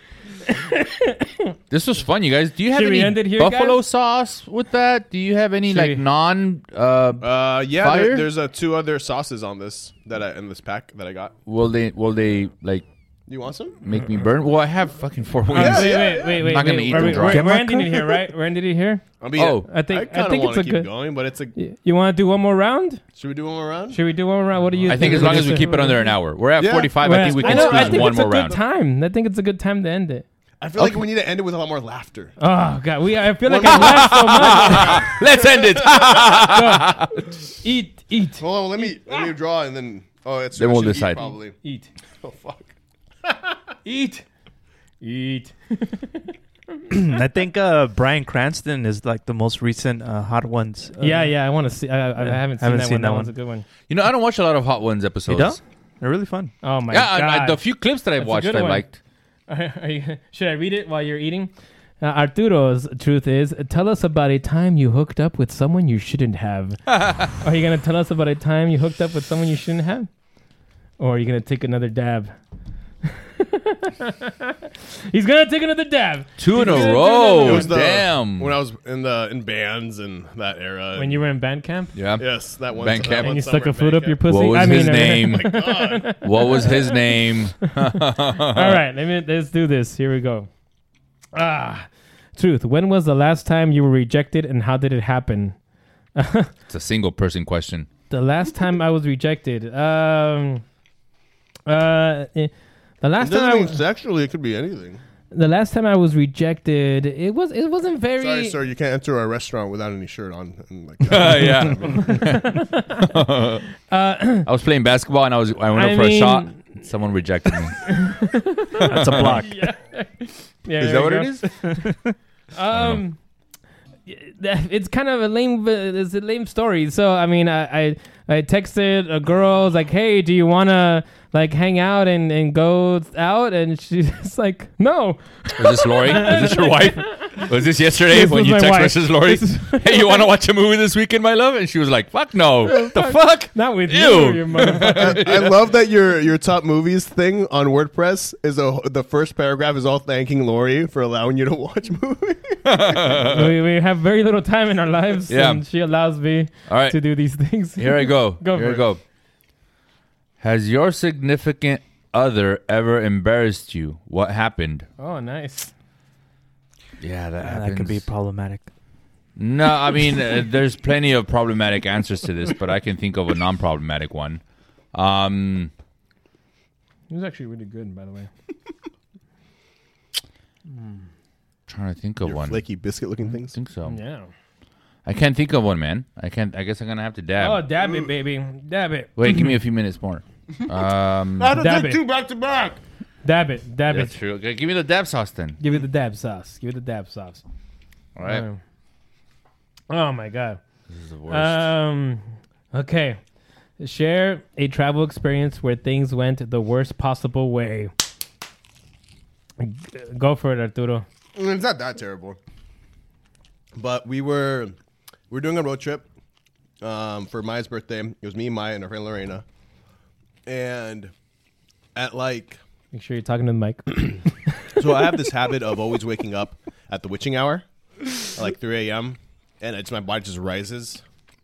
this was fun, you guys. Do you have Should we any end it here, buffalo guys? sauce with that? Do you have any Should like we- non? Uh, Uh, yeah. fire? There, there's uh, two other sauces on this that I in this pack that I got. will they will they like You want some? make me burn? Well, I have fucking four wings. Uh, wait, wait, wait, wait. I'm not gonna wait. eat Are them we- dry. We're, we're ending it here, right? We're ending it here. uh, I mean, Oh. I think I, kinda think it's wanna a keep good. going, but it's a. You want to do one more round? Should we do one more round? Should we do one more round? What do you? I think as long as we keep it under an hour. We're at Yeah. 45. I Well, think we can know, I squeeze think one it's a more good round. Time. I think it's a good time to end it. I feel like we need to end it with a lot more laughter. Oh god, we. I feel like I laughed so much. Let's end it. eat, eat. Hold on, let me let me draw and then. Oh, it's Then I we'll should eat decide. probably. Eat, Oh fuck. eat, eat. I think uh, Brian Cranston is like the most recent uh, hot ones. Uh, yeah, yeah. I want to see. I, I I yeah. haven't seen Haven't that seen one. that That one's a one. good one. You know, I don't watch a lot of Hot Ones episodes. don't? They're really fun. Oh my Yeah, I- I- god. the few clips that I've That's a watched, good I one. liked. Are, are you, should I read it while you're eating? Uh, Arturo's truth is tell us about a time you hooked up with someone you shouldn't have. are you going to tell us about a time you hooked up with someone you shouldn't have? Or are you going to take another dab? He's going to take another dab. Two in He's a gonna row. take Oh, another was the- Damn. When I was in the in bands and that era. dab. When you were in band camp? Yeah. yes, that one. Band that camp. one And you summer stuck a at foot band up your camp. pussy. What was I mean, his uh, name? God. what was his name? All right, let me let's do this. Here we go. Ah, truth. When was the last time you were rejected, and how did it happen? It's a single person question. The last time I was rejected. Um, uh, eh, the It last time I doesn't mean was, sexually. It could be anything. the last time I was rejected, it was it wasn't very. Sorry, sir. You can't enter a restaurant without any shirt on. And like, Uh, yeah. I was playing basketball and I was I went Uh, I up for mean- a shot. Someone rejected me. That's a block. Yeah, Is there that you what go. it is? Um, that- it's kind of a lame. uh, It's a lame story. So I mean, I I, I texted a girl I was like, "Hey, do you wanna like hang out and, and go out and she's like no Was this Lori? Is this your wife? Was this yesterday This when was you my text wife. messaged Lori? This is- Hey, you want to watch a movie this weekend, my love? And she was like, "Fuck no." the fuck? Not with Ew. you motherfucker. I, I love that your your top movies thing on WordPress is a, the first paragraph is all thanking Lori for allowing you to watch movies. we, we have very little time in our lives Yeah. and she allows me All right. to do these things Here I go. go Here for I it. go. Has your significant other ever embarrassed you? What happened? oh nice Yeah, that, that could be problematic. No, I mean, uh, there's plenty of problematic answers to this, but I can think of a non-problematic one. Um, it was actually really good by the way trying to think of one. Flaky biscuit looking things. think so. yeah I can't think of one, man. I can't. I guess I'm gonna have to dab. oh dab it baby dab it Wait, give me a few minutes more. Um, dab it back to back dab it dab That's it true. Okay, give me the dab sauce then. give it the dab sauce give it the dab sauce All right. Um, oh my god this is the worst um okay share a travel experience where things went the worst possible way G- go for it arturo Mm, It's not that terrible. But we were we were doing a road trip um, for Maya's birthday. It was me, Maya, and her friend Lorena. And at like Make sure you're talking to the mic. so I have this habit of always waking up at the witching hour, at like 3 a.m., and it's my body just rises,